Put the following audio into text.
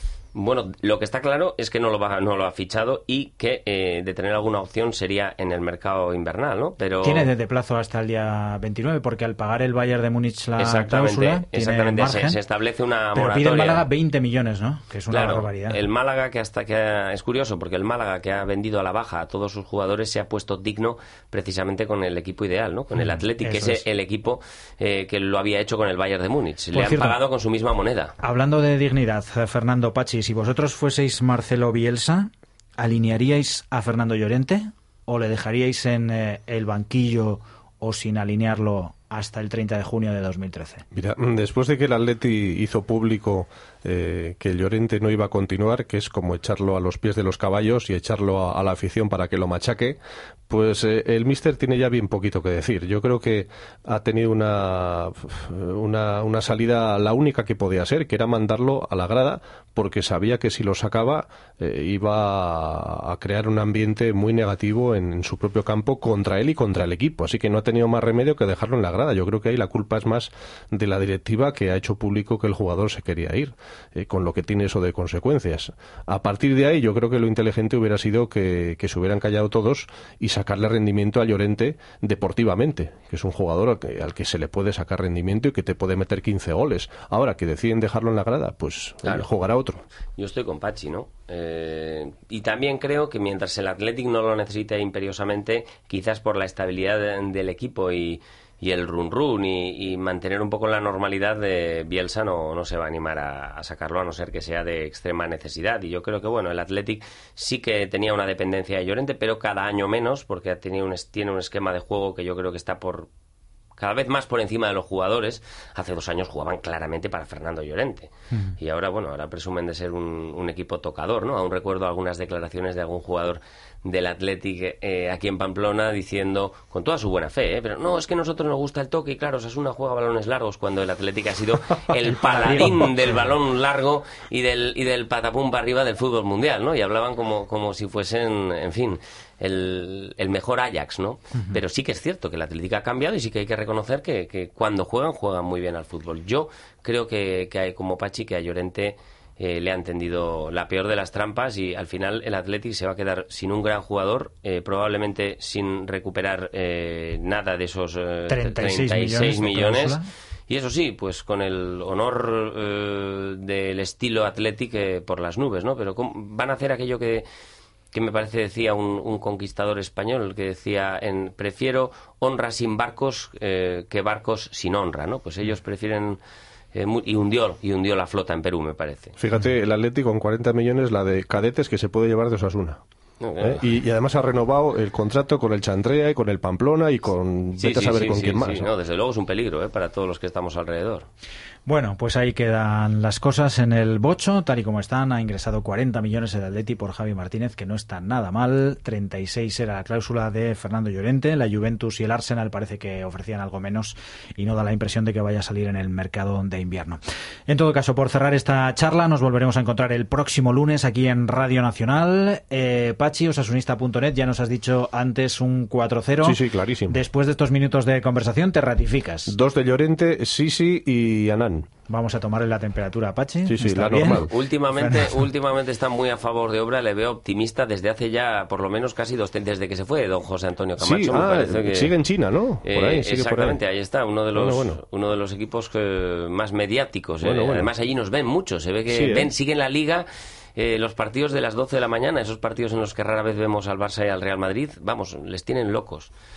Bueno, lo que está claro es que no lo, va, no lo ha fichado y que eh, de tener alguna opción sería en el mercado invernal, ¿no? Pero tiene desde plazo hasta el día 29 porque al pagar el Bayern de Múnich la cláusula exactamente se, establece una pero moratoria. pide el Málaga 20 millones, ¿no? Que es una barbaridad. El Málaga que hasta que es curioso porque el Málaga que ha vendido a la baja a todos sus jugadores se ha puesto digno precisamente con el equipo ideal, ¿no? Con el mm, Athletic, que es, el equipo eh, que lo había hecho con el Bayern de Múnich. Le han pagado con su misma moneda. Hablando de dignidad, Fernando Pachi, si vosotros fueseis Marcelo Bielsa, ¿alinearíais a Fernando Llorente o le dejaríais en eh, el banquillo o sin alinearlo hasta el 30 de junio de 2013? Mira, después de que el Atleti hizo público eh, que Llorente no iba a continuar, que es como echarlo a los pies de los caballos y echarlo a, la afición para que lo machaque, pues eh, el Mister tiene ya bien poquito que decir. Yo creo que ha tenido una, una, salida, la única que podía ser, que era mandarlo a la grada, porque sabía que si lo sacaba eh, iba a crear un ambiente muy negativo en, su propio campo contra él y contra el equipo. Así que no ha tenido más remedio que dejarlo en la grada. Yo creo que ahí la culpa es más de la directiva que ha hecho público que el jugador se quería ir. Eh, con lo que tiene eso de consecuencias. A partir de ahí, yo creo que lo inteligente hubiera sido que, se hubieran callado todos y sacarle rendimiento a Llorente deportivamente, que es un jugador al que, se le puede sacar rendimiento y que te puede meter 15 goles. Ahora que deciden dejarlo en la grada, pues jugará otro. Yo estoy con Pachi, ¿no? Eh, y también creo que mientras el Athletic no lo necesite imperiosamente, quizás por la estabilidad del equipo y y el run run y, mantener un poco la normalidad de Bielsa no, no se va a animar a, sacarlo a no ser que sea de extrema necesidad. Y yo creo que, bueno, el Athletic sí que tenía una dependencia de Llorente, pero cada año menos, porque tenido un, tiene un esquema de juego que yo creo que está por, cada vez más por encima de los jugadores. Hace dos años jugaban claramente para Fernando Llorente. Y ahora, bueno, ahora presumen de ser un, un, equipo tocador, ¿no? Aún recuerdo algunas declaraciones de algún jugador del Athletic eh, aquí en Pamplona diciendo, con toda su buena fe, ¿eh? pero no, es que a nosotros nos gusta el toque y claro, una juega balones largos cuando el Athletic ha sido el paladín del balón largo y del, y del patapum para arriba del fútbol mundial, ¿no? Y hablaban como, como si fuesen, en fin, el, el mejor Ajax, ¿no? Pero sí que es cierto que el Athletic ha cambiado y sí que hay que reconocer que, que cuando juegan, juegan muy bien al fútbol. Yo creo que, que hay como Pachi, que a Llorente eh, le han tendido la peor de las trampas y al final el Athletic se va a quedar sin un gran jugador, eh, probablemente sin recuperar eh, nada de esos 36, millones. y eso sí, pues con el honor del estilo Athletic por las nubes, ¿no? Pero van a hacer aquello que, que me parece decía un, conquistador español que decía en prefiero honra sin barcos que barcos sin honra, ¿no? Pues ellos prefieren eh, y hundió y hundió la flota en Perú, me parece. Fíjate, el Atlético con 40 millones, la de cadetes que se puede llevar de Osasuna. ¿Eh? Y, además ha renovado el contrato con el Chandrea y con el Pamplona y con vete a saber con quién más. ¿no? desde luego es un peligro ¿eh? para todos los que estamos alrededor. Bueno, pues ahí quedan las cosas en el bocho, tal y como están. Ha ingresado 40 millones el Atleti por Javi Martínez, que no está nada mal. 36 era la cláusula de Fernando Llorente. La Juventus y el Arsenal parece que ofrecían algo menos y no da la impresión de que vaya a salir en el mercado de invierno. En todo caso, por cerrar esta charla, nos volveremos a encontrar el próximo lunes aquí en Radio Nacional. Eh, Pachi, osasunista.net, ya nos has dicho antes un 4-0. Sí, sí, clarísimo. Después de estos minutos de conversación, te ratificas. Dos de Llorente, Sisi y Anán. Vamos a tomarle la temperatura a Pachi. Sí, sí, la normal. Últimamente, últimamente está muy a favor de obra, le veo optimista desde hace ya por lo menos casi dos desde que se fue don José Antonio Camacho. Sí, ah, sigue en China, ¿no? Por ahí, exactamente, ahí. está, uno de los, Uno de los equipos más mediáticos. ¿eh? Además, allí nos ven mucho, se ve que ¿eh? ven, siguen la liga eh, los partidos de las 12 de la mañana, esos partidos en los que rara vez vemos al Barça y al Real Madrid, vamos, les tienen locos